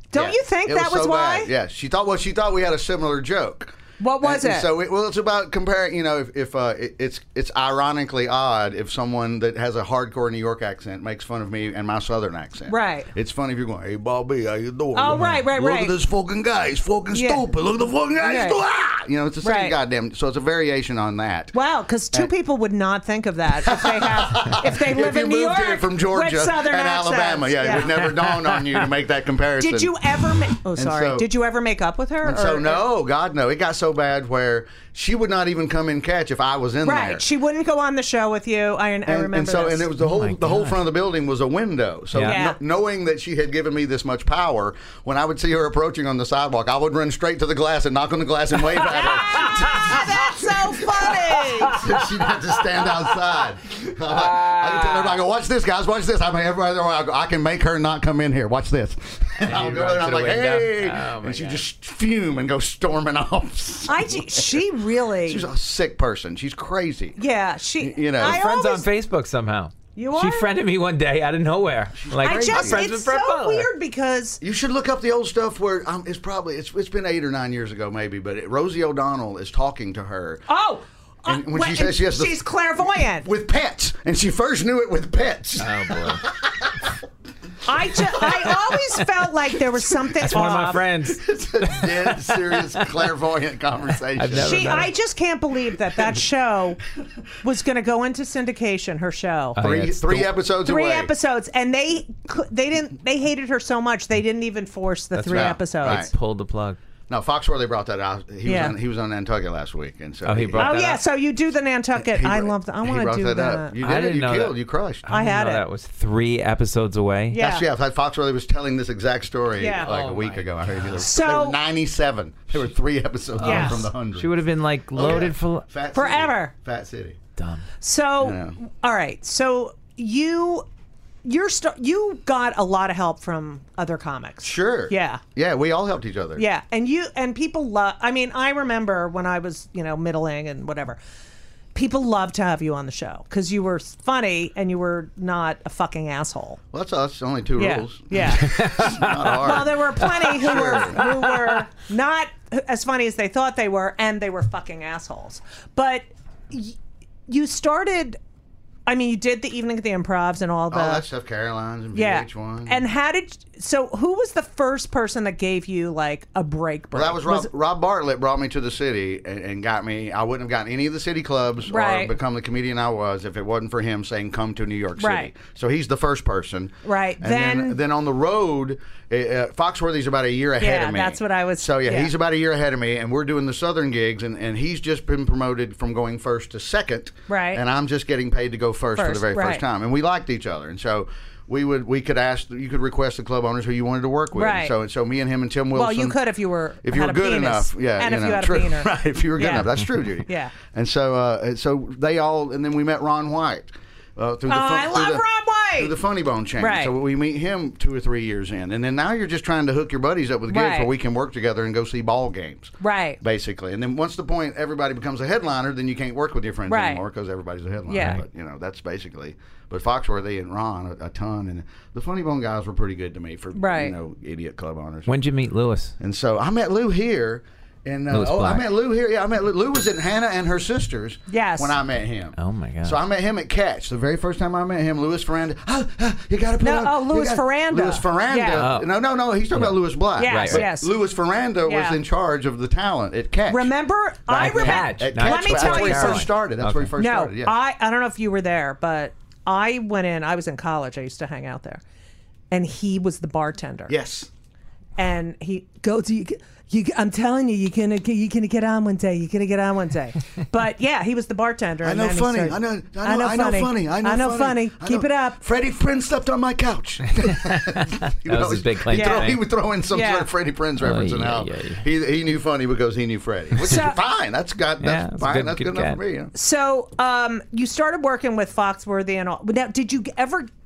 Don't Yeah. you think It that was, so why? bad. Yeah, she thought. Well, she thought we had a similar joke. What was And- it? and So it, well, it's about comparing. You know, if, if uh, it, it's it's ironically odd if someone that has a hardcore New York accent makes fun of me and my Southern accent. Right. It's funny if you're going, "Hey, Bobby, how you doing?" Oh, right, right, Look right. at this fucking guy. He's fucking Yeah. stupid. Look at the fucking guy. Right. He's stupid. Ah! You know, it's the same Right. goddamn. So it's a variation on that. Wow, because two people would not think of that if they have if they live if you in New moved York here from Georgia with Southern and accents. Alabama, yeah, Yeah. it would never dawn on you to make that comparison. Did you ever make? Oh, And sorry. so- Did you ever make up with her? And so or- no, God no. It got so bad where she would not even come in catch if I was in Right. there. She wouldn't go on the show with you. I, I and, remember and so this. and it was the whole the whole front of the building was a window. So Oh Yeah. kn- Yeah. knowing that she had given me this much power, when I would see her approaching on the sidewalk, I would run straight to the glass and knock on the glass and wave at her. Ah, that's so funny. She'd have to stand outside. I can tell everybody, I go, watch this, guys, watch this. I mean, everybody, I, go, I can make her not come in here. Watch this. I'll you go run there and I'm to the like, window. hey, Oh, my and she God. just fume and go storming off. I, ju- she really. She's a sick person. She's crazy. yeah, she. You know, I friends always, on Facebook somehow. You She are? friended me one day out of nowhere. Like I I'm just. friends It's with so Brett Butler. weird because You should look up the old stuff where um, it's probably it's, it's been eight or nine years ago maybe, but it, Rosie O'Donnell is talking to her oh, uh, And when she wait, says and she has the- she's clairvoyant. with pets, and she first knew it with pets. Oh boy. I ju- I always felt like there was something. That's one of my off. friends. it's a dead serious clairvoyant conversation. I've never- She, about I it. just can't believe that that show was going to go into syndication. Her show, Oh, yeah, three it's three the- episodes three away. episodes, and they cou- they didn't they hated her so much they didn't even force the three right. episodes. Right. Pulled the plug. No, Foxworthy brought that out. He Yeah. was on, he was on Nantucket last week, and so Oh, he brought Oh that yeah, up. so you do the Nantucket. he I brought- love. that. I he want brought to do that. Up. You I did it. didn't You know killed. that. You crushed. I had know it. That was three episodes away. Yeah. That's, yeah, I thought Foxworthy was telling this exact story Yeah. like Oh, a week my ago. I heard you. There were- So- there were 97. There were three episodes on Yes. from the 100. She would have been like loaded for Fat Forever. City. Fat City. dumb. So, know. all right. So you, you're st- you got a lot of help from other comics. Sure. Yeah. Yeah, we all helped each other. Yeah, and you and people love. I mean, I remember when I was you know middling and whatever. People loved to have you on the show because you were funny and you were not a fucking asshole. Well, that's us. Only two Yeah, rules. yeah. Not hard. well, there were plenty who were who were not as funny as they thought they were, and they were fucking assholes. But y- you started. I mean, you did the evening at the Improvs and all the all that stuff, Caroline's and yeah. VH1. And how did so? Who was the first person that gave you like a break? break? Well, that was Rob, Rob Bartlett brought me to the city and, and got me. I wouldn't have gotten any of the city clubs Right. or become the comedian I was if it wasn't for him saying, "Come to New York City." Right. So he's the first person. Right. And then Then- then, on the road, uh, uh, Foxworthy's about a year ahead Yeah, of me. that's what I was- So yeah, yeah. he's about a year ahead of me, and we're doing the southern gigs, and, and he's just been promoted from going first to second. Right. And I'm just getting paid to go first, for First, the very right. first time, and we liked each other, and so. We would we could ask you could request the club owners who you wanted to work with. Right. So so me and him and Tim Wilson. Well, you could if you were if you had were a good penis. enough, yeah, and you if know, you had true. a beaner, right? If you were good Yeah. enough, that's true, Judy. Yeah. And so, uh, and so they all, and then we met Ron White. Uh, through the Oh, fun- I through love the- Ron White! Through the Funny Bone chain. Right. So we meet him two or three years in, and then now you're just trying to hook your buddies up with gigs Right. where we can work together and go see ball games. Right. Basically, and then once the point everybody becomes a headliner, then you can't work with your friends Right. anymore because everybody's a headliner. Yeah. But you know that's basically. But Foxworthy and Ron a, a ton, and the Funny Bone guys were pretty good to me for Right. you know idiot club owners. When'd you meet Lewis? And so I met Lou here. And uh, Louis oh, I Black. met Lou here. Yeah, I met Lou. Lou was in Hannah and her sisters. Yes. When I met him. Oh, my God. So I met him at Catch the very first time I met him. Louis Ferranda. Oh, oh, you got to put No, on- oh, you Louis gotta- Ferranda. Louis Ferranda. Yeah. Oh. No, no, no. He's talking about Louis Black. Yes, Right, But right. yes. Louis Ferranda Yeah. was in charge of the talent at Catch. Remember, I At remember. Catch. At Not Catch. Let me that's tell where you he something. first started. That's where he first no, started. Yeah. I I don't know if you were there, but I went in. I was in college. I used to hang out there, and he was the bartender. yes. and he goes. You, you, I'm telling you, you're gonna you're gonna get on one day. You're gonna get on one day. But yeah, he was the bartender. I and know then he funny. started- I know. I know. I know funny. I know. funny. I Keep know- it up. Freddie Prinz slept on my couch. that was his big claim He, to throw, fame. Oh, he would throw in some Yeah. sort of Freddie Prinz reference, and yeah, how yeah, yeah. he he knew funny because he knew Freddie, which So- is fine. That's got Yeah, that's that's a fine. good- that's good, good enough guy. for me. yeah. So, um, you started working with Foxworthy and all. Now, did you ever?